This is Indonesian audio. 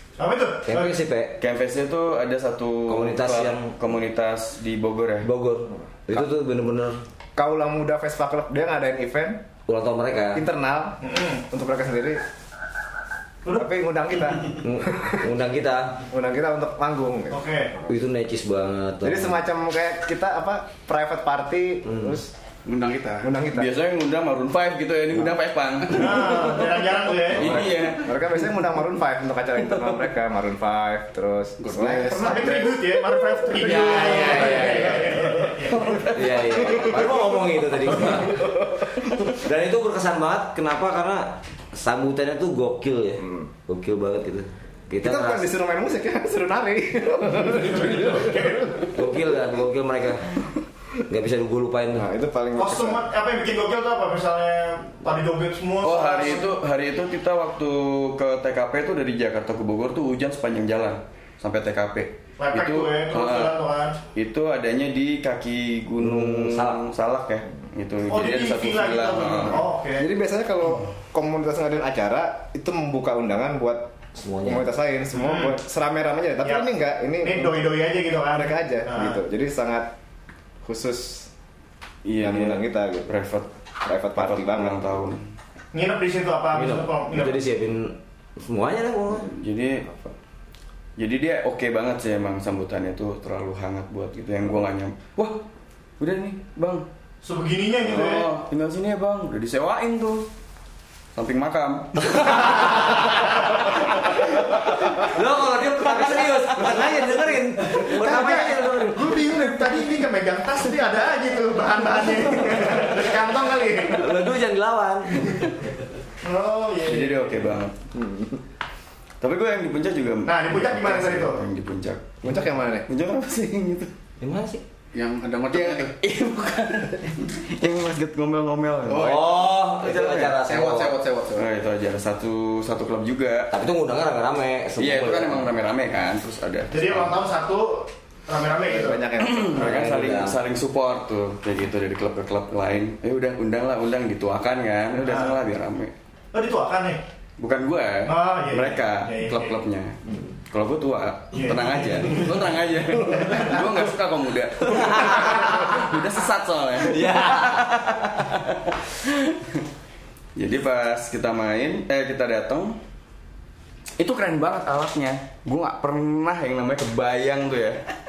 Apa itu? KMVC Pe Campesnya tuh ada satu Komunitas klub- yang- komunitas di Bogor ya. Bogor. Itu tuh bener-bener Kaula Muda Vespa Club dia ngadain event ulang tahun mereka. internal Hmm. untuk mereka sendiri. Tapi ngundang kita, Ng- Ngundang kita. ngundang kita untuk manggung. Gitu. Oke. Itu necis banget. Jadi semacam kayak kita apa private party terus Undang kita. ngundang kita. Biasanya ngundang Maroon 5 gitu ya, ini ngundang Pepang. Nah, jarang-jarang tuh ya. Iya. Mereka biasanya ngundang Maroon 5 untuk acara internal mereka, Maroon 5 terus Slank. Pernah di tribute ya, Maroon 5 tribute. Iya, iya, iya, iya. Iya iya. Baru mau ngomong itu tadi. Dan itu berkesan banget. Kenapa? Karena sambutannya tuh gokil ya. Gokil banget gitu. Kita, Kita bukan ngerasa- disuruh main musik ya, disuruh nari. gokil kan, gokil mereka. Gak bisa gue lupain tuh. Nah, itu paling Kostum berkesan. apa yang bikin gokil tuh apa? Misalnya tadi joget semua. Oh hari itu hari itu kita waktu ke TKP itu dari Jakarta ke Bogor tuh hujan sepanjang jalan sampai TKP. Lepek itu tuh ya, eh, kebetulan tuh kan. itu adanya di kaki Gunung Hmm, Salak. Salak ya. Itu Oh, jadi villa gitu. Oh, oke. Jadi biasanya kalau komunitas ngadain acara itu membuka undangan buat Semuanya. komunitas lain, semua buat serame-ramenya. Tapi Hmm. Ya. ini enggak, ini, Ini doi-doi aja gitu kan. mereka aja Nah. gitu. Jadi sangat khusus Iya, yang ngundang kita gitu. private Private party ulang banget. tahun. Nginep di situ apa? Gitu. Misalnya kalau nginep. Itu disiapin semuanya lah pokoknya. Jadi jadi dia oke banget sih emang sambutannya tuh terlalu hangat buat gitu yang gua gak nyam. Wah, udah nih, Bang. Sebegininya gitu ya. Oh, tinggal sini ya bang, udah disewain tuh Samping makam Lo kalau dia pakai serius, makanya dengerin. Pertamanya dia dengerin. Gue bingung deh, tadi ini nggak megang tas, tapi ada aja tuh bahan-bahannya Dari kantong kali Lo dulu jangan dilawan. Oh iya Jadi dia oke banget Tapi gue yang di puncak juga Nah, di puncak gimana tadi tuh? Yang di puncak Puncak yang mana nih? Puncak apa sih yang gitu? Gimana sih? Yang ada gitu? motornya tuh. Iya bukan Yang mas Get ngomel-ngomel Oh, Oh, itu Iya, acara Sewot, sewot, sewot, sewot. Nah itu aja, ada satu, satu klub juga Tapi tuh ngundangnya rame-rame. semua. Iya itu kan emang rame-rame kan Terus ada Jadi ulang tahun satu, rame-rame gitu Banyak yang mereka kan Iya, Rame-rame saling udah. saling support tuh kayak gitu dari klub ke klub lain. Eh udah undang lah undang dituakan kan. Udah datang lah biar rame. Oh dituakan nih? Bukan gue, Oh, iya, mereka iya, iya, klub-klubnya. Kalau gue tua, Iya. tenang aja. Lo tenang aja. gue nggak suka kalau muda. muda sesat soalnya. Jadi pas kita main, eh kita datang, itu keren banget alatnya. Gue nggak pernah yang namanya kebayang tuh ya.